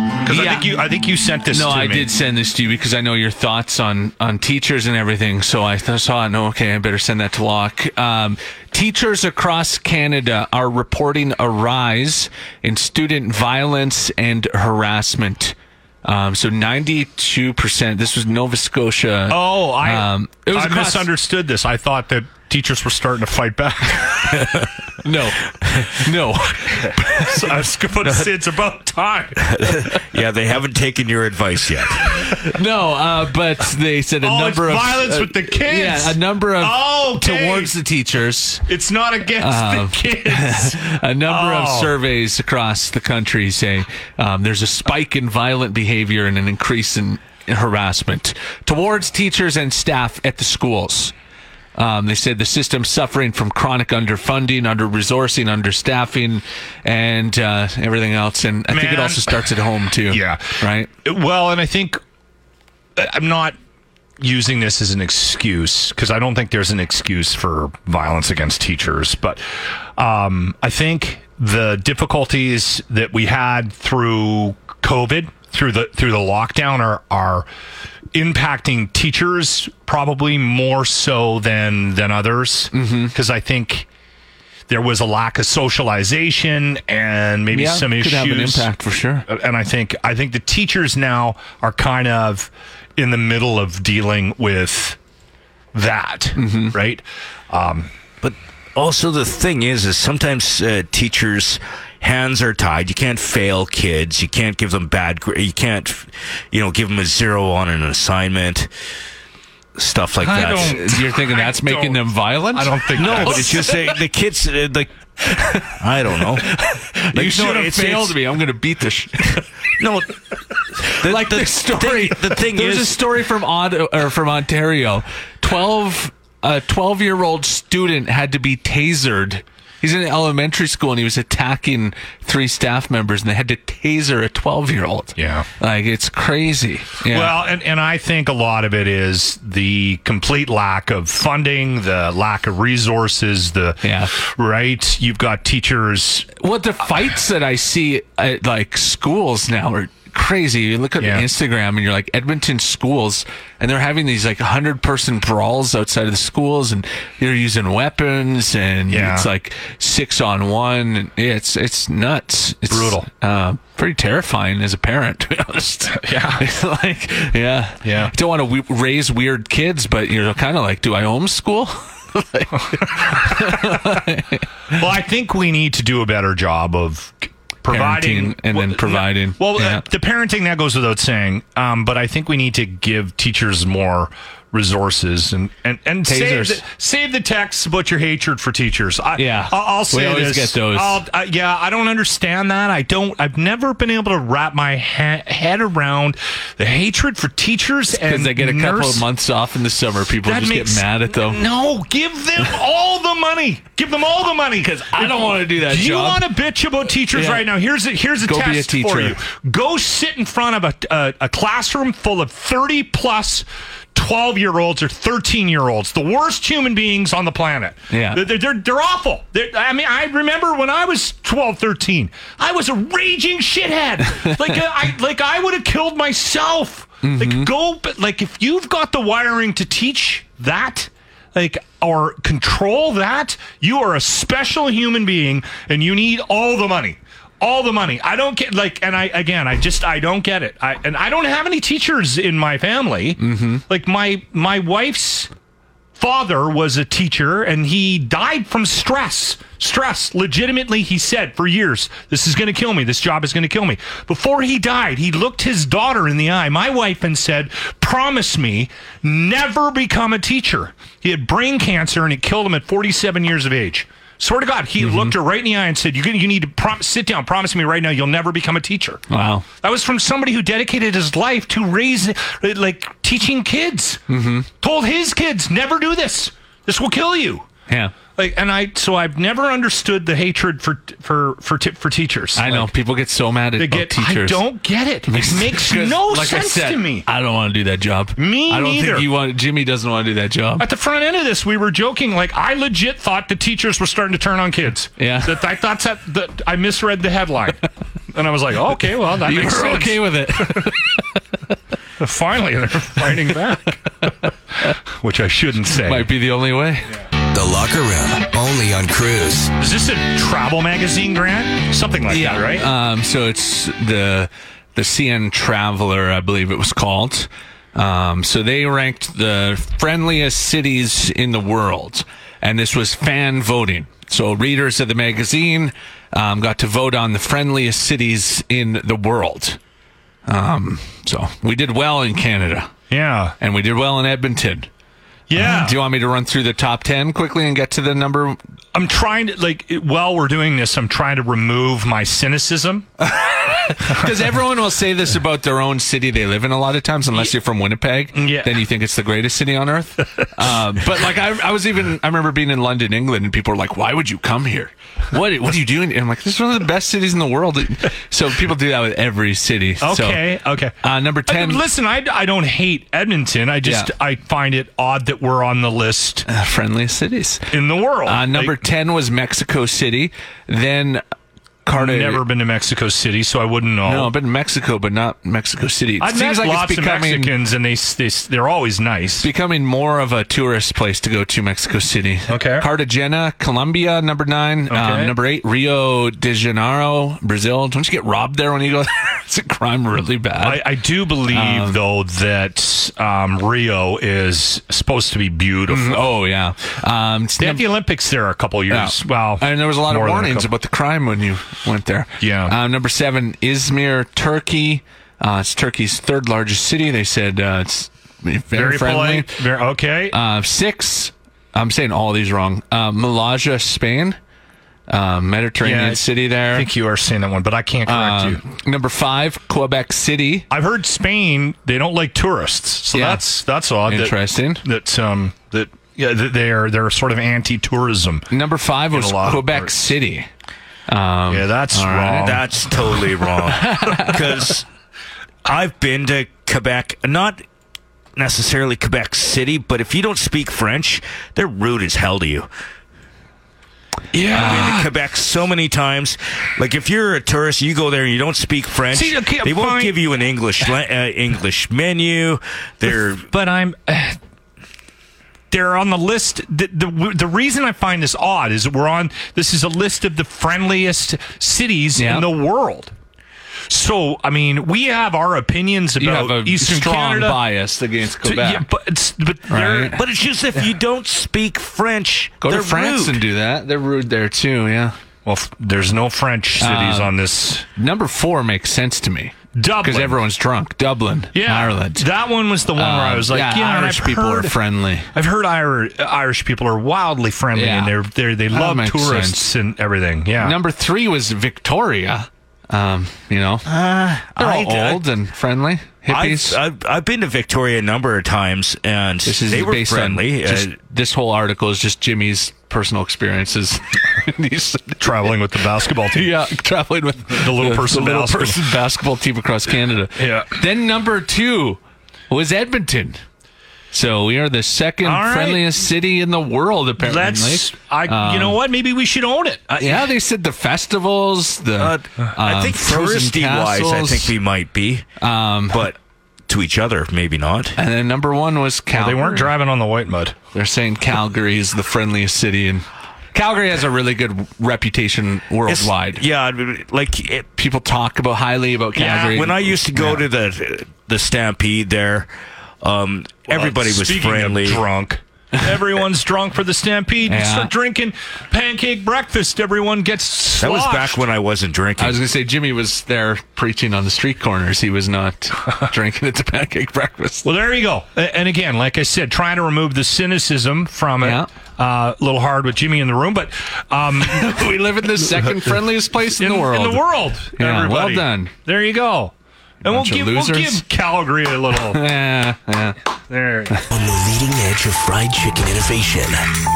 Because Yeah. I think you, I think you sent this. No, to I me. did send this to you because I know your thoughts on, on teachers and everything. So I th- saw it. No, okay, I better send that to Locke. Um, teachers across Canada are reporting a rise in student violence and harassment. Um, so 92%. This was Nova Scotia. Oh, I Um, it was I across- misunderstood this. I thought that teachers were starting to fight back. No, no. so I was going to say it's about time. Yeah, they haven't taken your advice yet. No, uh, but they said a Oh, it's number of violence uh, with the kids. Yeah, a number of Oh, okay. towards the teachers. It's not against Um, the kids. A number of Oh. surveys across the country say um, there's a spike in violent behavior and an increase in, in harassment towards teachers and staff at the schools. Um, they said the system's suffering from chronic underfunding, under resourcing, understaffing, and uh, everything else. And I think it Man. also starts at home too. Yeah. right. Well, and I think uh, I'm not using this as an excuse because I don't think there's an excuse for violence against teachers, but um, I think the difficulties that we had through COVID, through the through the lockdown, are are impacting teachers probably more so than than others because Mm-hmm. I think. There was a lack of socialization and maybe Yeah, some could issues have an impact for sure. and I think I think the teachers now are kind of in the middle of dealing with that, right? But also the thing is, is sometimes uh, teachers' hands are tied. You can't fail kids. You can't give them bad. gra- You can't, you know, give them a zero on an assignment. Stuff like that. You're thinking that's making them violent? I don't think No, that's- but it's just the, the kids. Uh, like I don't know. Like, you should no, have it's- failed it's- me. I'm going to beat the sh- No, the, like the, story. Thing, the thing there's a is, story from Od- or from Ontario. Twelve a twelve year old student had to be tasered. He's in elementary school and he was attacking three staff members and they had to taser a twelve year old. Yeah. like it's crazy. Yeah. Well, and, and I think a lot of it is the complete lack of funding, the lack of resources, the Yeah. right. You've got teachers what the fights that I see at like schools now are crazy. You look at Yeah. Instagram and you're like Edmonton schools, and they're having these like hundred person brawls outside of the schools, and you're using weapons, and Yeah. it's like six on one. and It's it's nuts. It's Brutal. Uh, pretty terrifying as a parent, to be honest. Yeah, like yeah, Yeah. Don't want to w- raise weird kids, but you're kind of like, do I homeschool? Well, I think we need to do a better job of providing Parenting and then Well, providing. Well, Yeah. uh, the parenting that goes without saying, um, but I think we need to give teachers more resources and and and save Tasers. the, save the texts about your hatred for teachers. I, Yeah. I'll, I'll We say always this. get those. I'll, uh, yeah, I don't understand that. I don't. I've never been able to wrap my ha- head around the hatred for teachers Because and they get a couple nurse- of months off in the summer, people That just makes- get mad at them. No, give them all the money. Give them all the money because I don't wanna do that You job. want to bitch about teachers Yeah. right now? Here's a here's a Go be a test for teacher. you. Go sit in front of a a, a classroom full of thirty plus. 12 year olds or 13 year olds, the worst human beings on the planet. Yeah. They're, they're, they're awful. They're, I mean, I remember when I was 12, 13, I was a raging shithead. like, uh, I, like I would have killed myself. Mm-hmm. Like, go, but like, if you've got the wiring to teach that, like, or control that, you are a special human being and you need all the money. All the money. I don't get like, and I again, I just I don't get it. I and I don't have any teachers in my family. Mm-hmm. Like my my wife's father was a teacher and he died from stress. Stress, legitimately, he said for years, this is going to kill me. This job is going to kill me. Before he died, he looked his daughter in the eye, my wife, and said, Promise me, never become a teacher. He had brain cancer and it killed him at 47 years of age. Swear to God, he looked her right in the eye and said, You're gonna, You need to prom- sit down, promise me right now, you'll never become a teacher. Wow. That was from somebody who dedicated his life to raising, like teaching kids. Mm-hmm. Told his kids, never do this. This will kill you. Yeah. Like, and I, so I've never understood the hatred for for for t- for teachers. I know. Like, People get so mad at they about get. teachers. I don't get it. It makes 'Cause, no like I sense said, to me. I don't want to do that job. Me I don't neither. think you want Jimmy doesn't want to do that job. At the front end of this, we were joking. Like, I legit thought the teachers were starting to turn on kids. Yeah. That I thought that, that I misread the headline, and I was like, okay, well, that You makes were sense. okay with it. Finally, they're fighting back, which I shouldn't say. Might be the only way. The Locker Room, only on Cruise. Is this a travel magazine, Grant? Something like that, right? Um, so it's the the CN Traveler, I believe it was called. Um, so they ranked the friendliest cities in the world, and this was fan voting. So readers of the magazine um, got to vote on the friendliest cities in the world. Um, so we did well in Canada, yeah. Uh-huh. and we did well in Edmonton. Yeah. Do you want me to run through the top ten quickly and get to the number? I'm trying to, like, it- while we're doing this, I'm trying to remove my cynicism. Because everyone will say this about their own city they live in a lot of times, unless you're from Winnipeg. Yeah. Then you think it's the greatest city on earth. um, but like I, I was even I remember being in London, England, and people were like, "Why would you come here? What What are you doing?" And I'm like, "This is one of the best cities in the world." So people do that with every city. So, Okay. okay. uh, number I- ten. listen, I, I don't hate Edmonton. I just, Yeah. I find it odd that we're on the list uh, friendliest cities. in the world. Uh, number Like, ten was Mexico City. Then Carter. never been to Mexico City, so I wouldn't know. No, I've been to Mexico, but not Mexico City. It I've met lots of Mexicans, and they, they they're always nice. becoming more of a tourist place to go to Mexico City. Okay. Cartagena, Colombia, number nine. Okay. Um, number eight, Rio de Janeiro, Brazil. Don't you get robbed there when you go there? it's a crime really bad. I, Um, I do believe, though, that um, Rio is supposed to be beautiful. oh, yeah. Um, it's They had num- the Olympics there a couple years. yeah. Wow. and there was a lot of more than warnings couple- about the crime when you went there. Yeah. Um, number seven, Izmir, Turkey. Uh, it's Turkey's third largest city. They said uh, it's very, very friendly. polite. Very okay. Um, Uh, six. I'm saying all these wrong. Uh, Malaga, Spain, uh, Mediterranean Yeah, I city there. I think you are saying that one, but I can't correct you. Um, number five, Quebec City. I've heard Spain they don't like tourists, so Yeah. that's that's odd. that- Interesting. That, um that yeah that they're they're sort of anti-tourism. Number five was a lot of Quebec parts. City. yeah, that's all right. wrong. That's totally wrong. Because I've been to Quebec, not necessarily Quebec City, but if you don't speak French, they're rude as hell to you. I've been Yeah. to Quebec so many times. Like if you're a tourist, you go there and you don't speak French. See, I can't they won't find- give you an English la- uh, English menu. They're but I'm. They're on the list. The, the the reason I find this odd is we're on. This is a list of the friendliest cities Yeah. in the world. So I mean, we have our opinions You about have a Eastern strong Canada. bias against So, Quebec. yeah, but it's, but they're- Right. but it's just if you don't speak French, Go they're to France rude. and do that. They're rude there too. Yeah. well, f- there's no French cities Uh, on this. Number four makes sense to me because Dublin. everyone's drunk. Dublin, Yeah, Ireland. That one was the one where I Um, was like, yeah, and Irish I've people heard- are friendly. I've heard Ir- Irish people are wildly friendly Yeah. and they're, they're they That love makes tourists sense. and everything. Yeah. Number three was Victoria. Um, you know, they're all I- old and friendly hippies. I've, I've, I've been to Victoria a number of times, and this is they were based friendly. on just, uh, this whole article is just Jimmy's personal experiences. He's- traveling with the basketball team. yeah, traveling with The little person the little basketball. person basketball team across Canada. Yeah. Then number two was Edmonton. So we are the second All right. friendliest city in the world, apparently. Let's. I. Um, you know what? Maybe we should own it. Uh, yeah, they said the festivals, the uh, I um, think frozen touristy wise, I castles. think we might be, um, but to each other, maybe not. And then number one was Oh, Calgary. they weren't driving on the white mud. They're saying Calgary is the friendliest city, and Calgary has a really good reputation It's- worldwide. Yeah, like it, People talk about highly about Calgary. when I used to go to the the Stampede there, um, everybody was Speaking of friendly. drunk. Everyone's drunk for the stampede. You Yeah. Start drinking pancake breakfast. Everyone gets That was sloshed. back when I wasn't drinking. I was going to say Jimmy was there preaching on the street corners. He was not drinking at the pancake breakfast. Well, there you go. A- And again, like I said, trying to remove the cynicism from it. Yeah. Uh, a little hard with Jimmy in the room, but um, we live in the second friendliest place in, in, the world. In the world. Yeah, well everybody. done. There you go. And we'll Bunch of give, we'll losers. give Calgary a little. Yeah, yeah. there. On the leading edge of fried chicken innovation